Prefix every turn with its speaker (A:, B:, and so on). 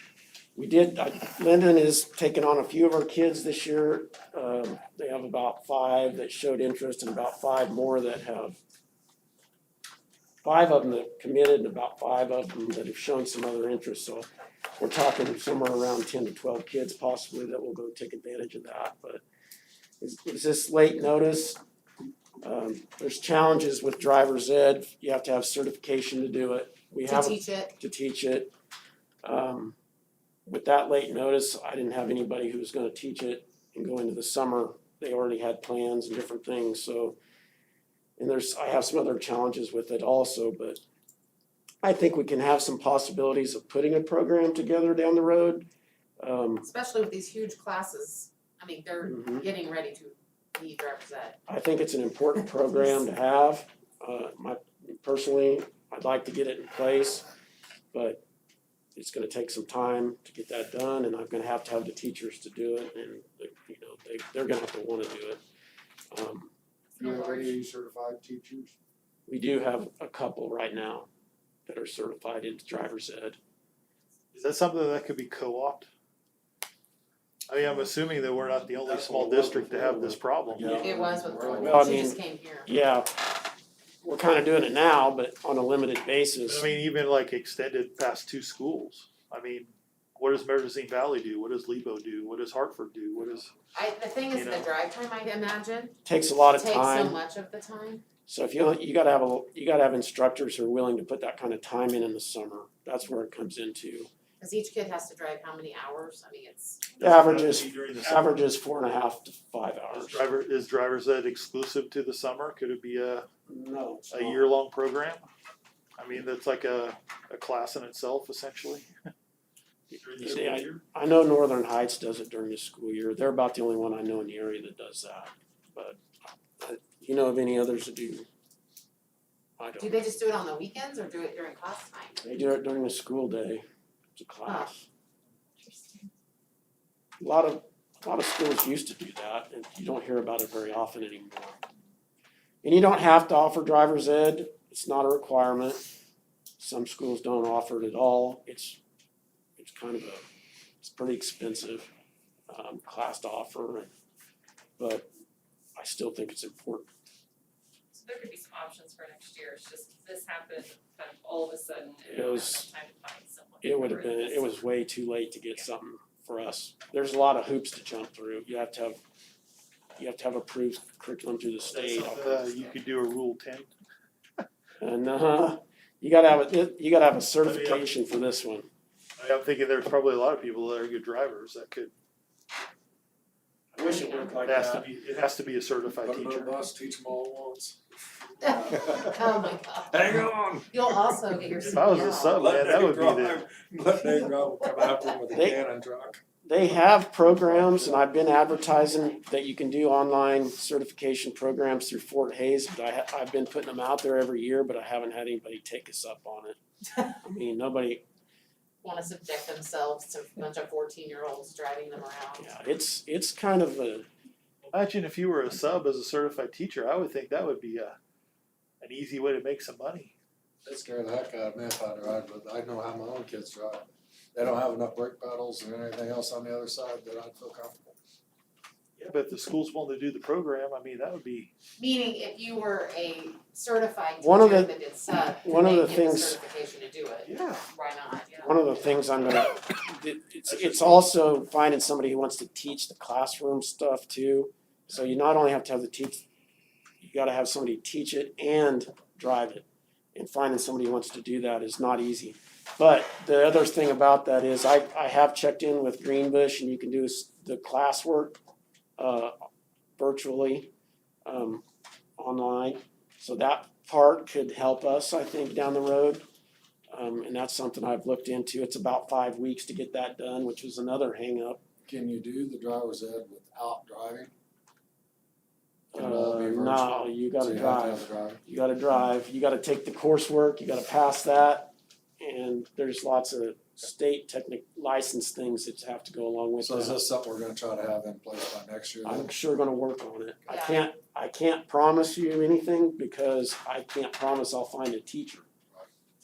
A: We did, I- Lyndon is taking on a few of our kids this year. Um, They have about five that showed interest and about five more that have. Five of them that committed and about five of them that have shown some other interest. So we're talking somewhere around ten to twelve kids possibly that will go take advantage of that. But is, is this late notice? Um, There's challenges with driver's ed. You have to have certification to do it. We
B: to
A: have a
B: teach it.
A: to teach it. Um, with that late notice, I didn't have anybody who was gonna teach it and go into the summer. They already had plans and different things, so. And there's, I have some other challenges with it also, but I think we can have some possibilities of putting a program together down the road. Um,
B: Especially with these huge classes, I mean, they're
A: mhm.
B: getting ready to be driver's ed.
A: I think it's an important program to have. Uh, my, personally, I'd like to get it in place, but it's gonna take some time to get that done, and I'm gonna have to have the teachers to do it, and, like, you know, they, they're gonna have to wanna do it. Um,
C: Do you have any certified teachers?
A: we do have a couple right now that are certified in driver's ed.
D: Is that something that could be co-opted? I mean, I'm assuming that we're not the only
C: That's
D: small
C: what we're
D: district to
C: looking for.
D: have this problem.
C: Yeah.
B: It was with
A: Well, I
B: Thornton, she
A: mean-
B: just came here.
A: Yeah, we're kinda doing it now, but on a limited basis.
D: I mean, even like extended past two schools. I mean, what does Merzine Valley do? What does Lebo do? What does Hartford do? What is?
B: I, the thing is,
D: You
B: the
D: know.
B: drive time, I imagine,
A: Takes a lot of
B: takes
A: time.
B: so much of the time.
A: So if you, you gotta have a, you gotta have instructors who are willing to put that kind of time in in the summer, that's where it comes into.
B: Cause each kid has to drive how many hours? I mean, it's,
A: The average is,
D: During the
A: the
D: summer,
A: average is four and a half to five
D: is
A: hours.
D: driver, is driver's ed exclusive to the summer? Could it be a,
A: No.
D: a year-long program? I mean, that's like a, a class in itself essentially. During the school
A: Yeah, I-
D: year?
A: I know Northern Heights does it during the school year, they're about the only one I know in the area that does that, but uh, you know of any others that do? I
B: do
A: don't,
B: they just do it on the weekends or do it during class time?
A: they do it during the school day, it's a class. A lot of, a lot of schools used to do that, and you don't hear about it very often anymore. And you don't have to offer driver's ed, it's not a requirement. Some schools don't offer it at all, it's, it's kind of a, it's pretty expensive, um, class to offer, and- but I still think it's important.
E: So there could be some options for next year, it's just this happened kind of all of a sudden and
A: It
E: we don't have
A: was-
E: enough time to find someone.
A: It would have been, it was way too late to get something for us. There's a lot of hoops to jump through, you have to have, you have to have approved curriculum through the state.
D: Uh, you could do a rule ten
A: And uh, you gotta have a, you gotta have a certification for this one.
D: I mean, I'm thinking there's probably a lot of people that are good drivers that could,
A: I wish it worked like
D: it has to
A: that.
D: be, it has to be a certified
C: Put 'em on a
D: teacher.
C: bus, teach them all at once.
B: Oh my god.
F: Hang on.
B: You'll also get your
D: If I was a
B: CDL.
C: Oh,
D: sub, man, that would be the,
C: Let Dave Grohl come after him with a
A: They-
C: cannon truck.
A: They have programs and I've been advertising that you can do online certification programs through Fort Hayes, but I ha- I've been putting them out there every year, but I haven't had anybody take us up on it. I mean, nobody,
B: Wanna subject themselves to a bunch of fourteen-year-olds driving them around.
A: yeah, it's, it's kind of a,
D: imagine if you were a sub as a certified teacher, I would think that would be a, an easy way to make some money.
C: That scared the heck out of me if I drive, but I know how my own kids drive. They don't have enough brake pedals and anything else on the other side that I'd feel comfortable.
D: Yeah, but if the school's willing to do the program, I mean, that would be,
B: Meaning if you were a certified
A: One
B: teacher
A: of
B: that did sub,
A: one of
B: they
A: the
B: get the
A: things-
B: certification to do it,
D: yeah.
B: why not, you know?
A: one of the things I'm gonna, it's, it's also finding somebody who wants to teach the classroom stuff too. So you not only have to have the teach, you gotta have somebody teach it and drive it. And finding somebody who wants to do that is not easy. But the other thing about that is I, I have checked in with Greenbush and you can do s- the classwork, uh, virtually, um, online. So that part could help us, I think, down the road. Um, and that's something I've looked into. It's about five weeks to get that done, which was another hangup.
C: Can you do the driver's ed without driving? Can it all
A: Uh,
C: be virtual?
A: no, you
C: So
A: gotta
C: you have to have
A: drive.
C: a driver.
A: You gotta drive. You gotta take the coursework. You gotta pass that. And there's lots of state technic license things that have to go along with
C: So is
A: that.
C: this something we're gonna try to have in place by next year then?
A: I'm sure gonna work on it. I
B: Yeah.
A: can't, I can't promise you anything because I can't promise I'll find a teacher.